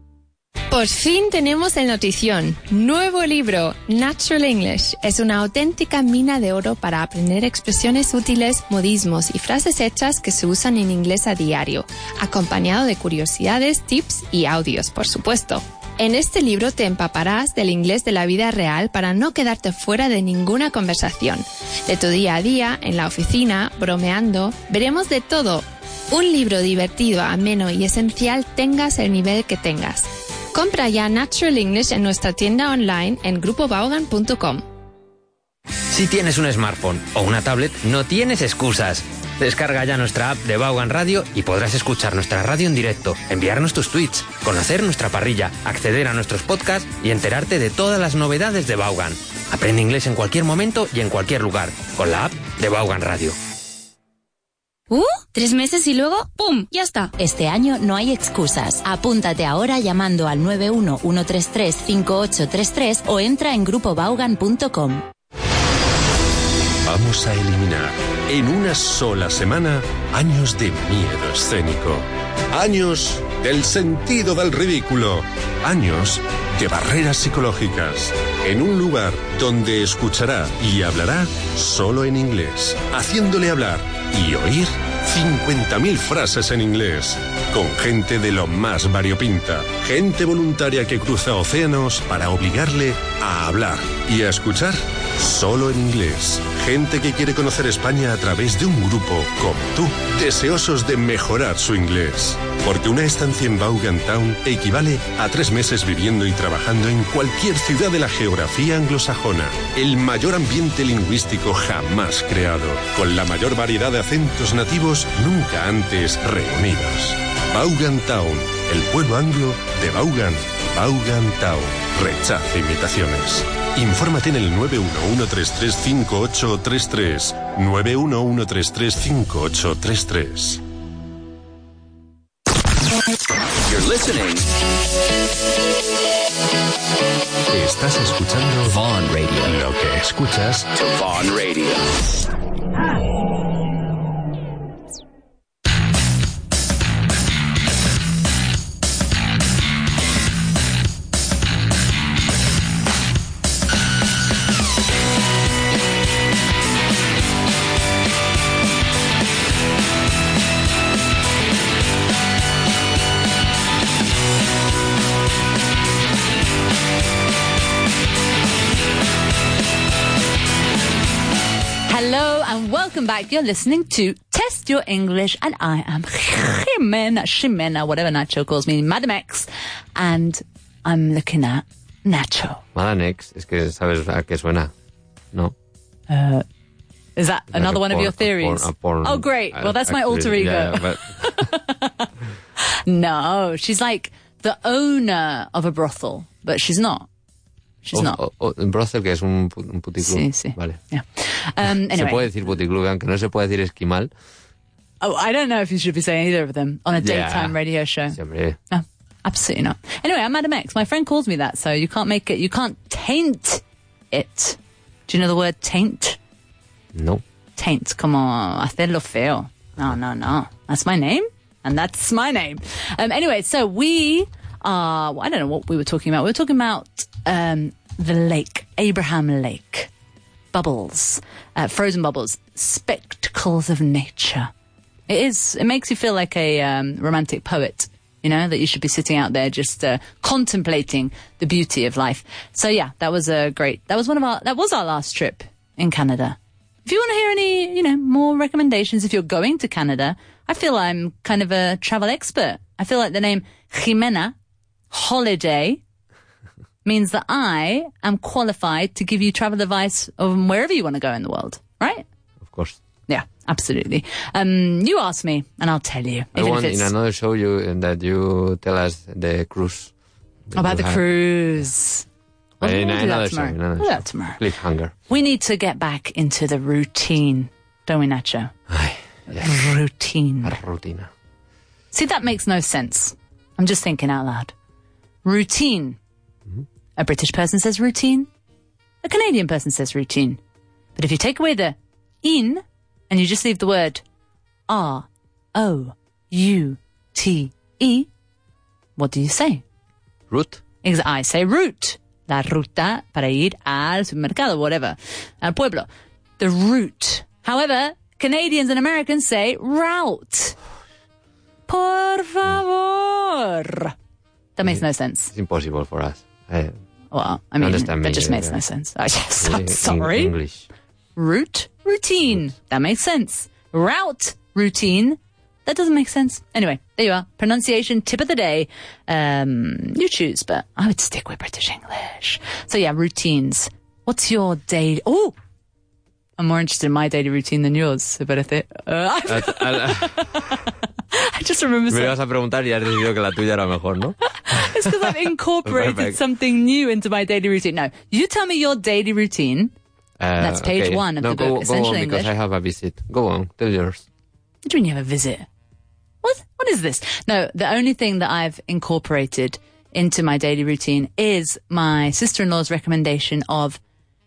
Por fin tenemos el notición. Nuevo libro, Natural English. Es una auténtica mina de oro para aprender expresiones útiles, modismos y frases hechas que se usan en inglés a diario, acompañado de curiosidades, tips y audios, por supuesto. En este libro te empaparás del inglés de la vida real para no quedarte fuera de ninguna conversación. De tu día a día, en la oficina, bromeando, veremos de todo. Un libro divertido, ameno y esencial tengas el nivel que tengas. Compra ya Natural English en nuestra tienda online en grupobaugan.com. Si tienes un smartphone o una tablet, no tienes excusas. Descarga ya nuestra app de Vaughan Radio y podrás escuchar nuestra radio en directo, enviarnos tus tweets, conocer nuestra parrilla, acceder a nuestros podcasts y enterarte de todas las novedades de Vaughan. Aprende inglés en cualquier momento y en cualquier lugar con la app de Vaughan Radio. ¿Uh? ¿Tres meses y luego? ¡Pum! Ya está. Este año no hay excusas. Apúntate ahora llamando al 911335833 o entra en grupobaugan.com. Vamos a eliminar en una sola semana años de miedo escénico, años del sentido del ridículo, años de barreras psicológicas, en un lugar donde escuchará y hablará solo en inglés, haciéndole hablar y oír 50.000 frases en inglés, con gente de lo más variopinta, gente voluntaria que cruza océanos para obligarle a hablar y a escuchar solo en inglés. Gente que quiere conocer España a través de un grupo como tú, deseosos de mejorar su inglés. Porque una estancia en Vaughan Town equivale a tres meses viviendo y trabajando en cualquier ciudad de la geografía anglosajona. El mayor ambiente lingüístico jamás creado, con la mayor variedad de acentos nativos nunca antes reunidos. Vaughan Town, el pueblo anglo de Vaughan, Vaughan Town. Rechaza imitaciones. Infórmate en el 911335833. 911335833. You're listening Estás escuchando Vaughn Radio lo que escuchas to Vaughn Radio. Hello and welcome back. You're listening to Test Your English and I am Jimena, Jimena, whatever Nacho calls me, Madam X. And I'm looking at Nacho. Madame X, es que sabes a qué suena. No. Is that Like another a one of porn- your a porn- theories? a porn oh, great. a- Well, that's my alter actress. ego. Yeah, but No, she's like the owner of a brothel, but she's not. She's o- not. o- o- en oh, Brothel, que es un, pu- un puticlub. Sí, sí. Vale. Yeah. Um, Se puede anyway, decir puticlub, aunque no se puede decir esquimal. oh, I don't know if you should be saying either of them on a Yeah. daytime radio show. Sí, hombre. No, absolutely not. Anyway, I'm Madam X. My friend calls me that, so you can't make it. You can't taint it. Do you know the word taint? No. Taint. Come on, hacerlo feo. No, no, no. That's my name, and that's my name. Um, anyway, so we are. well, I don't know what we were talking about. We were talking about um, the lake, Abraham Lake, bubbles, uh, frozen bubbles, spectacles of nature. It is. It makes you feel like a um, romantic poet, you know, that you should be sitting out there just uh, contemplating the beauty of life. So yeah, that was a great. That was one of our. That was our last trip in Canada. If you want to hear any, you know, more recommendations if you're going to Canada, I feel I'm kind of a travel expert. I feel like the name Jimena Holiday means that I am qualified to give you travel advice on wherever you want to go in the world, right? Of course. Yeah, absolutely. Um, you ask me, and I'll tell you. I Even if want it's in another show you and that you tell us the cruise. that about you the had. cruise. Well, in we'll do Eh, another that show, tomorrow. in another We'll do show. that tomorrow. Cliffhanger. We need to get back into the routine, don't we, Nacho? Routine. La rutina. See, that makes no sense. I'm just thinking out loud. Routine. A British person says routine. A Canadian person says routine. But if you take away the in and you just leave the word R O U T E, what do you say? Root. Ex- I say route. La ruta para ir al supermercado, whatever. Al pueblo. The route. However, Canadians and Americans say route. Por favor. That makes no sense. It's impossible for us. I, Well, I mean, Understand me, that just yeah, makes yeah. no sense. I just, I'm in- sorry. English. Route, routine. That makes sense. Route, routine. That doesn't make sense. Anyway, there you are. Pronunciation tip of the day. Um, you choose, but I would stick with British English. So yeah, routines. What's your daily? Oh, I'm more interested in my daily routine than yours. So better think. Uh, I, I just remember. Me lo Some, ibas a preguntar y has decidido que la tuya era mejor, ¿no? it's because I've incorporated Perfect. something new into my daily routine. No, you tell me your daily routine. Uh, That's page okay. one of no, the go, book, Go on, Essential because English. I have a visit. Go on, tell yours. What do you mean you have a visit? What? What is this? No, the only thing that I've incorporated into my daily routine is my sister-in-law's recommendation of